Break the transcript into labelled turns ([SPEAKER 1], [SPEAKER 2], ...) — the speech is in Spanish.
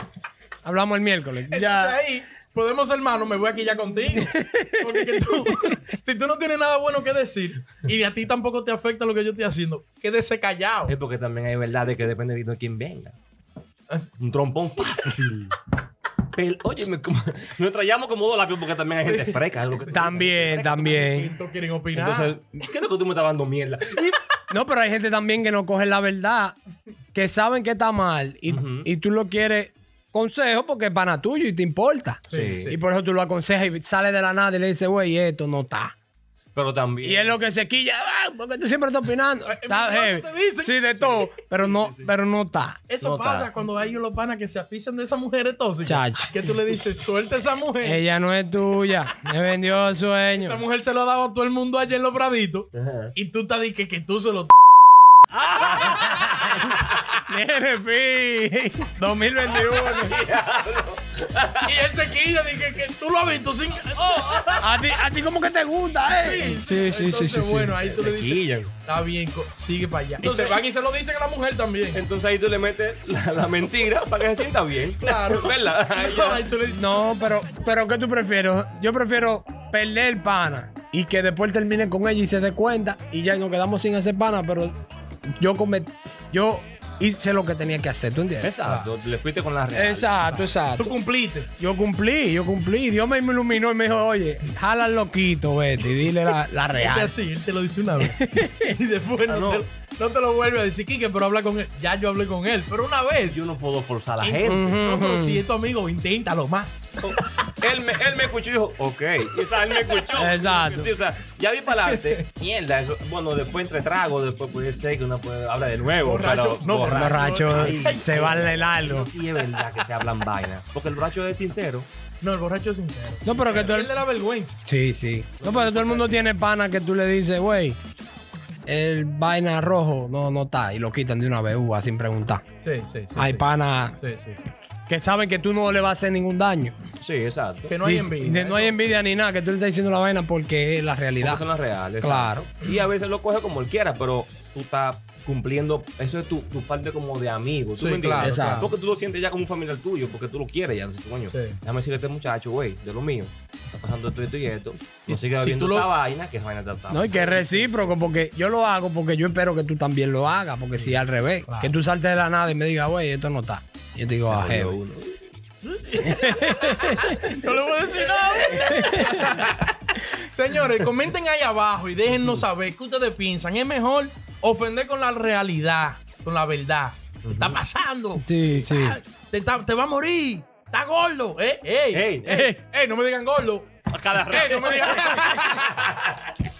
[SPEAKER 1] Hablamos el miércoles.
[SPEAKER 2] Entonces
[SPEAKER 1] Ya.
[SPEAKER 2] ahí podemos ser hermanos, me voy aquí ya contigo. Porque que tú, si tú no tienes nada bueno que decir y a ti tampoco te afecta lo que yo estoy haciendo, quédese callado.
[SPEAKER 1] Eh,
[SPEAKER 3] Es porque también hay verdad de que depende de quién venga.
[SPEAKER 2] Ah,
[SPEAKER 3] Un trompón fácil. Pero, oye, me, como- nos trayamos como dos lápices porque también hay gente fresca. es lo que te
[SPEAKER 1] También, ah. también.
[SPEAKER 2] Entonces quieren
[SPEAKER 3] digo.
[SPEAKER 2] opinar.
[SPEAKER 3] Entonces, ¿qué es lo que tú me estás dando mierda?
[SPEAKER 1] No, pero hay gente también que no coge la verdad, que saben que está mal y,
[SPEAKER 3] Ujú.
[SPEAKER 1] y tú lo quieres consejo porque es pana tuyo y te importa.
[SPEAKER 2] sí, sí.
[SPEAKER 1] Y por eso tú lo aconsejas y sale de la nada y le dices, güey, esto no está.
[SPEAKER 3] Pero también.
[SPEAKER 1] Y es lo que se quilla, "Ah, porque tú siempre estás opinando. Está
[SPEAKER 2] eso
[SPEAKER 1] heavy.
[SPEAKER 2] Eh, te dicen.
[SPEAKER 1] Sí, de todo, pero no, pero no está.
[SPEAKER 2] eso
[SPEAKER 3] no
[SPEAKER 2] pasa
[SPEAKER 3] está.
[SPEAKER 2] cuando hay los panas que se aficionan de esas mujeres tóxicas.
[SPEAKER 1] Chacho.
[SPEAKER 2] Que tú le dices, suelta a esa mujer.
[SPEAKER 1] Ella no es tuya. Me vendió el sueño.
[SPEAKER 2] Esa mujer se lo ha dado a todo el mundo ayer en los praditos.
[SPEAKER 3] Ajá.
[SPEAKER 2] Y tú estás diciendo que, que tú se lo.
[SPEAKER 1] NFI 2021.
[SPEAKER 2] y él se quilla, dije que tú lo has visto sin.
[SPEAKER 1] ¿A ti, a ti como que te gusta, eh. Sí, sí, sí,
[SPEAKER 2] Entonces,
[SPEAKER 1] sí, sí.
[SPEAKER 2] Bueno, ahí tú le
[SPEAKER 3] Se
[SPEAKER 2] dices.
[SPEAKER 3] quillan.
[SPEAKER 2] Está bien, co- sigue para allá. Eh,
[SPEAKER 3] Entonces-
[SPEAKER 2] y se van y se lo dicen a la mujer también.
[SPEAKER 3] Entonces ahí tú le metes la, la mentira para que se sienta bien.
[SPEAKER 2] Claro.
[SPEAKER 3] ¿Verdad? Ahí ya.
[SPEAKER 2] Ahí tú le dices,
[SPEAKER 1] No, pero, pero ¿qué tú prefieres? Yo prefiero perder el pana y que después termine con ella y se dé cuenta y ya nos quedamos sin hacer pana, pero yo cometí, yo hice lo que tenía que hacer, ¿tú entiendes?
[SPEAKER 3] Exacto, le fuiste con la real.
[SPEAKER 1] Exacto,
[SPEAKER 2] tú
[SPEAKER 1] exacto.
[SPEAKER 2] cumpliste.
[SPEAKER 1] Yo cumplí, yo cumplí. Dios me iluminó y me dijo, oye, jala al loquito, vete y dile la, la
[SPEAKER 2] Él te
[SPEAKER 1] real.
[SPEAKER 2] hace, él te lo dice una vez. y después
[SPEAKER 3] Ah,
[SPEAKER 2] no,
[SPEAKER 3] no.
[SPEAKER 2] te lo- no te lo vuelve a decir, Quique, pero habla con él. Ya yo hablé con él, pero una vez.
[SPEAKER 3] Yo no puedo forzar a la
[SPEAKER 2] Y-
[SPEAKER 3] gente.
[SPEAKER 2] No, pero si es tu amigo, inténtalo más.
[SPEAKER 3] él, me, él me escuchó y dijo, ok. Y, o sea, él me escuchó.
[SPEAKER 1] Exacto.
[SPEAKER 3] Sí, o sea, ya vi para adelante. Mierda, eso. Bueno, después entre tragos, después puede ser que uno puede hablar de nuevo.
[SPEAKER 2] Borracho,
[SPEAKER 3] pero
[SPEAKER 2] no,
[SPEAKER 1] Los
[SPEAKER 3] borracho.
[SPEAKER 1] borrachos
[SPEAKER 3] Ay,
[SPEAKER 1] se van de largo.
[SPEAKER 3] Sí, es verdad que se hablan vainas. Porque el borracho es sincero.
[SPEAKER 2] No, el borracho es sincero.
[SPEAKER 1] No, pero que tú
[SPEAKER 2] Él le da vergüenza.
[SPEAKER 1] Sí, sí. No, pero todo el mundo tiene pana que tú le dices, güey, el vaina rojo no, no está. Y lo quitan de una vez, uva, sin preguntar.
[SPEAKER 2] Sí, sí, sí.
[SPEAKER 1] Hay
[SPEAKER 2] sí.
[SPEAKER 1] pana
[SPEAKER 2] Sí, sí, sí.
[SPEAKER 1] que saben que tú no le vas a hacer ningún daño.
[SPEAKER 3] Sí, exacto.
[SPEAKER 2] Que no hay
[SPEAKER 1] Dice-
[SPEAKER 2] envidia.
[SPEAKER 1] No hay
[SPEAKER 2] eso.
[SPEAKER 1] envidia ni nada, que tú le estás diciendo la vaina porque es la realidad.
[SPEAKER 3] Porque son las reales.
[SPEAKER 1] Claro.
[SPEAKER 3] exacto. Y a veces lo coge como él quiera, pero tú estás cumpliendo. Eso es tu, tu parte como de amigo. ¿tú
[SPEAKER 2] Sí,
[SPEAKER 3] me entiendes?
[SPEAKER 2] claro,
[SPEAKER 1] Exacto.
[SPEAKER 2] claro.
[SPEAKER 3] Porque tú lo sientes ya como un familiar tuyo, porque tú lo quieres ya. Dices, coño,
[SPEAKER 2] Sí.
[SPEAKER 3] déjame decirle a este muchacho, güey, de lo mío. Está pasando esto, esto y esto.
[SPEAKER 2] Y
[SPEAKER 3] No sigue
[SPEAKER 2] si
[SPEAKER 3] habiendo
[SPEAKER 2] tú lo-
[SPEAKER 3] esa vaina, que esa vaina está.
[SPEAKER 1] No, y que es recíproco, porque yo lo hago porque yo espero que tú también lo hagas, porque si al revés,
[SPEAKER 2] Claro.
[SPEAKER 1] que tú saltes de la nada y me digas, güey, esto no está. Yo te digo, ah,
[SPEAKER 3] Jodió
[SPEAKER 1] jefe.
[SPEAKER 3] uno.
[SPEAKER 2] No le voy a decir nada. Señores, comenten ahí abajo y déjennos saber qué ustedes piensan. ¿Es mejor ofender con la realidad, con la verdad? ¿Te está pasando?
[SPEAKER 1] Sí, sí.
[SPEAKER 2] Ah, Te, está- te va a morir. Está gordo. Eh, ey,
[SPEAKER 3] Ey,
[SPEAKER 2] ey, ey, no me digan gordo.
[SPEAKER 3] A cada
[SPEAKER 2] Eh,
[SPEAKER 3] rato.
[SPEAKER 2] no me digas.